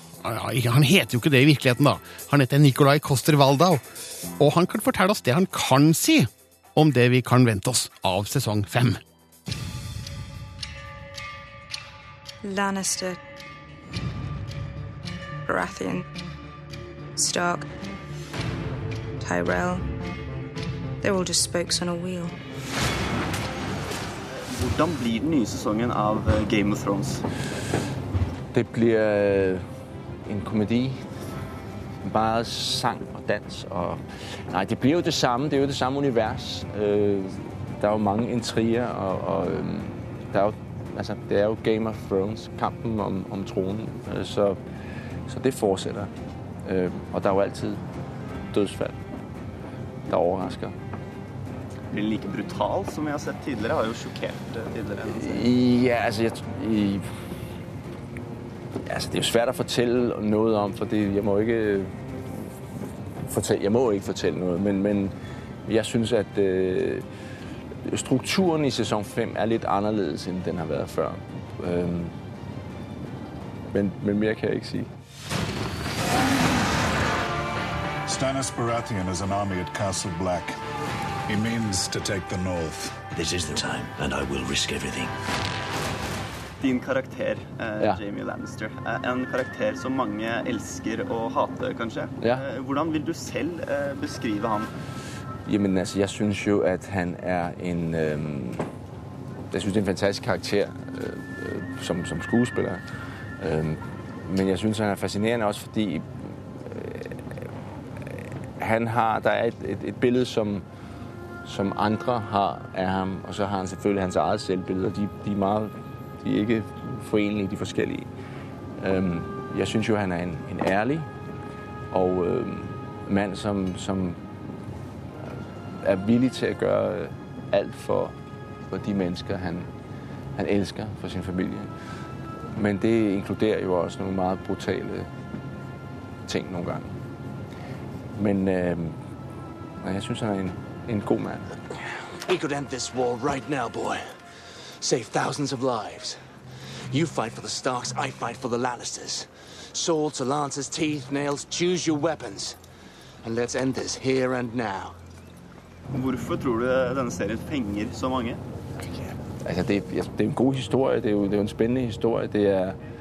Han heter jo ikke det i virkeligheten, da. Han heter Nicolai Coster Waldau, og han kan fortelle oss det han kan si om det vi kan vente oss av sesong fem. Lannister, Baratheon, Stark, Tyrell. They're all just spokes on a wheel. Hvordan blir den nye sesongen av eh, Game of Thrones? Det bliver øh, en komedi. Meget sang og dans. Og... Nej, det bliver jo det samme. Det er jo det samme univers. Øh, der er jo mange intriger, og, og der er jo, altså, det er jo Game of Thrones, kampen om, om tronen. Øh, så, så det fortsætter. Øh, og der er jo altid dødsfald, der overrasker. Blir like brutal som vi har sett tidligere? Har jo sjokkert tidligere. Ja, altså, jeg, i, altså, det er jo svært å fortælle noe om, for jeg må ikke øh, fortælle, jeg må ikke fortælle noe. men, men jeg synes, at øh, strukturen i sæson fem er litt anderledes, end den har været før. Øhm, men, men mer kan jeg ikke sige. Stannis Baratheon is an army at Castle Black. He means to take the north. This is the time, and I will risk everything. Din karakter, eh, Ja. Jamie Lannister, er en karakter som mange elsker og hater, kanskje. Ja. Eh, Hvordan vil du selv eh, beskrive ham? Jamen altså, jeg synes jo, at han er en... øh, jeg synes, det er en fantastisk karakter øh, som, som skuespiller. Øh, men jeg synes, han er fascinerende også, fordi øh, han har... Der er et, et, et billede, som, som andre har af ham, og så har han selvfølgelig hans eget selvbillede, og de, de er meget... De er ikke forenlige, de forskellige. Jeg synes jo, han er en, en ærlig og mand, som, som er villig til at gøre øh, alt for, for de mennesker, han, han elsker for sin familie. Men det inkluderer jo også noen meget brutale ting noen gange. Men øh, jeg synes, han er en, en god mand. We could end this war right now, boy. Save thousands of lives. You fight for the Starks, I fight for the Lannisters. Swords to lances, teeth, nails, choose your weapons. And let's end this here and now. Hvorfor tror du denne serien fenger så mange? Altså, det, er- det er en god historie, det er, jo, det er jo en spændende historie, det er